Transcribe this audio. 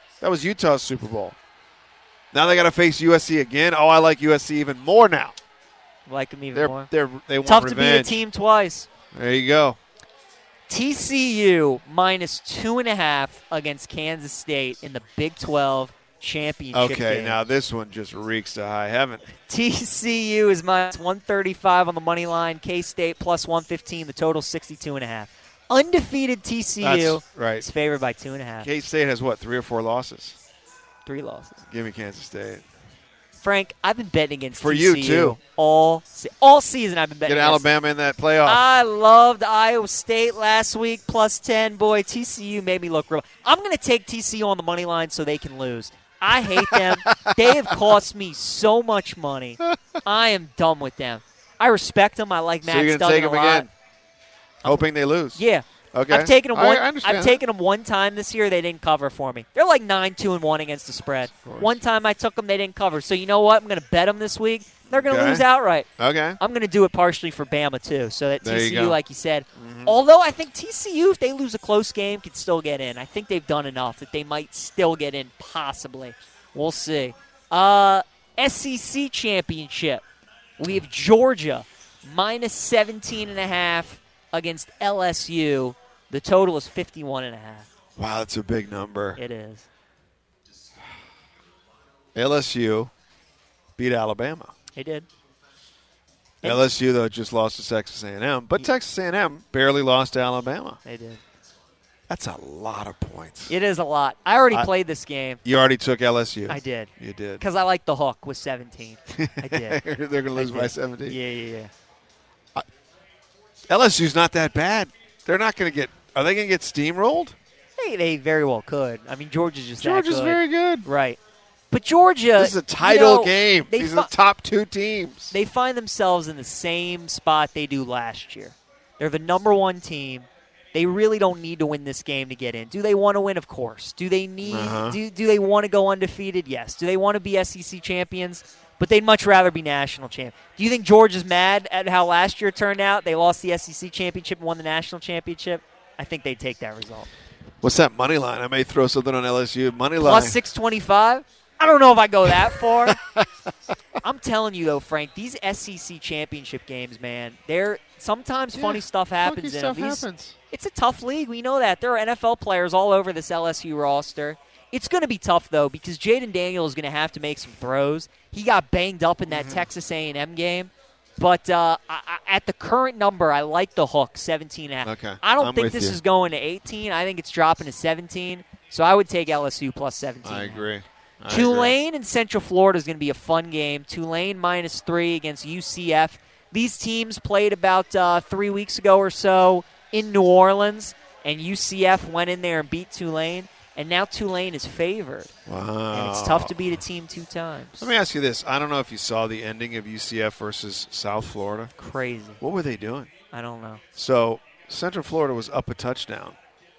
That was Utah's Super Bowl. Now they got to face USC again. Oh, I like USC even more now. Like them even They're more. they're they want Tough revenge. to beat a team twice. There you go. TCU minus two and a half against Kansas State in the Big 12 championship Okay, game. now this one just reeks to high heaven. TCU is minus 135 on the money line. K State plus 115. The total 62 and a half. Undefeated TCU That's right. is favored by two and a half. K State has what three or four losses. Three losses. Give me Kansas State. Frank, I've been betting against For you, TCU too. all se- all season. I've been betting Get against Alabama in that playoff. I loved Iowa State last week plus 10. Boy, TCU made me look real. I'm going to take TCU on the money line so they can lose. I hate them. they have cost me so much money. I am done with them. I respect them. I like so Max you're gonna Duggan take a them lot. again, hoping they lose. Yeah. Okay. I've taken them I- one. I understand have that. taken them one time this year. They didn't cover for me. They're like nine, two, and one against the spread. One time I took them, they didn't cover. So you know what? I'm going to bet them this week. They're going to Okay. lose outright. Okay. I'm going to do it partially for Bama too, so that There you TCU, go. Mm-hmm. like you said, although I think TCU, if they lose a close game, can still get in. I think they've done enough that they might still get in, possibly. We'll see. Uh, SEC championship. We have Georgia minus 17 and a half against LSU. The total is 51 and a half. Wow, that's a big number. It is. LSU beat Alabama. They did. And- LSU though just lost to Texas A&M, but Texas A&M barely lost to Alabama. They did. That's a lot of points. It is a lot. I already I- played this game. You already took LSU. I did. You did. Because I like the hook with 17. I did. They're going to lose I by did. 17. Yeah, yeah, yeah. LSU's not that bad. They're not going to get. Are they going to get steamrolled? They, they very well could. I mean, Georgia's just that Georgia's good. very good. Right. But Georgia. This is a you title know, game. They, These fi- are the top two teams. they find themselves in the same spot they do last year. They're the number one team. They really don't need to win this game to get in. Do they want to win? Of course. Do they need? Do, do they want to go undefeated? Yes. Do they want to be SEC champions? But they'd much rather be national champ. Do you think George is mad at how last year turned out? They lost the SEC championship and won the national championship. I think they take that result. What's that money line? I may throw something on LSU money line. plus 625 i don't know if i go that far i'm telling you though frank these sec championship games man they're sometimes funny stuff happens in stuff them. These- happens. it's a tough league we know that there are nfl players all over this lsu roster it's going to be tough though because jaden daniel is going to have to make some throws he got banged up in that Mm-hmm. texas a&m game but uh, I, I, at the current number, I like the hook, 17 and a half. Okay, I don't I'm think with this you. is going to 18. I think it's dropping to 17. So I would take LSU plus 17. I agree. I agree. Tulane and Central Florida is going to be a fun game. Tulane minus three against UCF. These teams played about uh, three weeks ago or so in New Orleans, and UCF went in there and beat Tulane, and now Tulane is favored. Wow. And it's tough to beat a team two times. Let me ask you this. Oh. I don't know if you saw the ending of UCF versus South Florida. Crazy. What were they doing? I don't know. So Central Florida was up a touchdown,